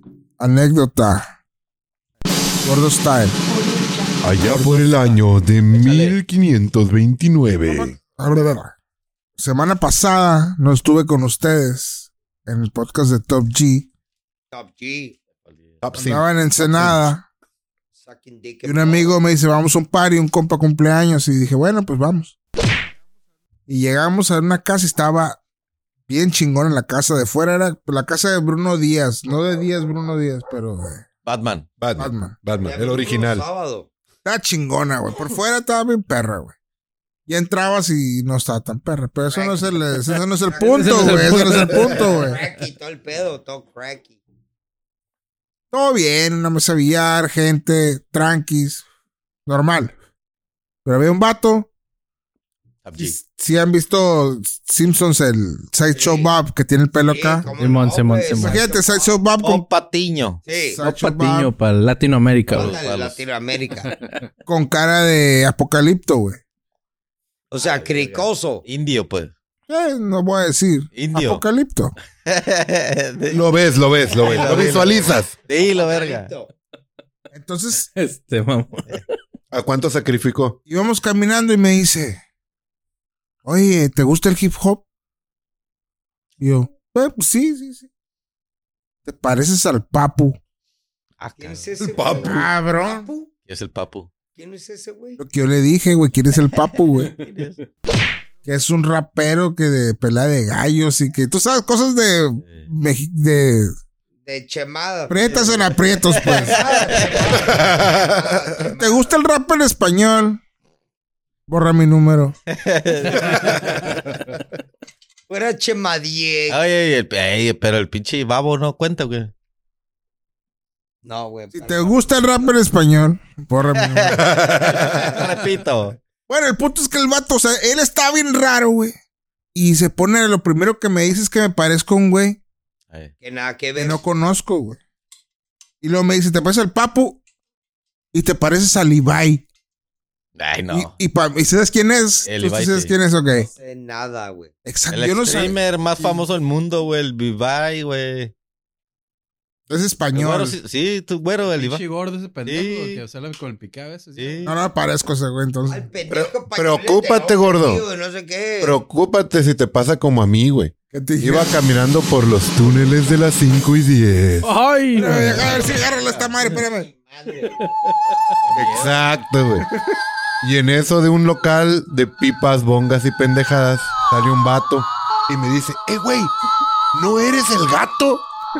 anécdota. Gordo Style. Allá por el año de 1529. Semana pasada no estuve con ustedes en el podcast de Top G. Top G, Top Sim. Estaba en Ensenada sucking dick y and un balls. amigo me dice, vamos a un party, un compa cumpleaños. Y dije, bueno, pues vamos. Y llegamos a una casa y estaba bien chingón en la casa de fuera. Era la casa de Bruno Díaz. No de Díaz, Bruno Díaz, pero eh, Batman. Batman. Batman. Batman, Ya el vi original. puro sábado. Estaba chingona, güey. Por fuera estaba bien perra, güey. Ya entrabas y no estaba tan perra. Pero eso no es el, eso no es el punto, güey. Eso no es el punto, güey. Cracky, todo el pedo, todo cracky. Todo bien, una mesa de billar, gente, tranquis, normal. Pero había un vato. Si han visto Simpsons, el Sideshow Sí. Bob, que tiene el pelo Sí, acá. cómo Simón, no, Simón, güey, Simón. Imagínate, Sideshow Bob Un con, patiño. Sí, Sa- No patiño para Latinoamérica, güey. ándale, Latinoamérica. con cara de apocalipto, güey. O sea, cricoso. Indio, pues. Eh, no voy a decir. Indio. Apocalipto. Lo ves, lo ves, lo ves. Lo visualizas. Dilo, verga. Entonces, Este, mamón. ¿A cuánto sacrificó? íbamos caminando y me dice, oye, ¿te gusta el hip hop? Y yo, "Eh, pues sí, sí, sí. ¿Te pareces al papu? ¿Quién es ese? Papu. güey? Cabrón. ¿Papu? Ah, Es el papu. ¿Quién es ese, güey? Lo que yo le dije, güey, ¿quién es el papu, güey? Que es un rapero que de pelea de gallos y que tú sabes cosas de... Meji- de De Chemada. prietas en aprietos, pues. ¿Te gusta el rap en español? Borra mi número. Fuera Chemadie. Oye, y el- ey, pero el pinche babo no cuenta, güey. No, güey. Si te gusta el rap en español, borra mi número. Repito. Bueno, el punto es que el vato, o sea, él está bien raro, güey. Y se pone, lo primero que me dice es que me parezco a un güey Ahí. Que nada que que ver. no conozco, güey. Y luego me dice, te pareces al Papu y te pareces al Ibai. Ay, no. Y, y, pa- ¿y sabes quién es? El ¿Tú sí Ibai, sabes sí. quién es? Ok. No sé nada, güey. Exacto. Yo el no sé. streamer más famoso del mundo, güey. El Vivai, güey. Es El español. güero, Sí, sí, tu güero, el Pinche Vivai. gordo ese pendejo Sí. que sale con el pica a veces. Sí. No, no parezco ese güey, entonces. Al pendejo pa' preocúpate, que le gordo. tío, No sé qué. Preocúpate si te pasa como a mí, güey. ¿Qué te dije? Iba caminando por los túneles de las 5 y 10. ¡Ay! Espérame, deja ver si agarro esta madre, espérame. Exacto, güey. Y en eso de un local de pipas, bongas y pendejadas, sale un vato y me dice, eh, güey, ¿no eres el gato?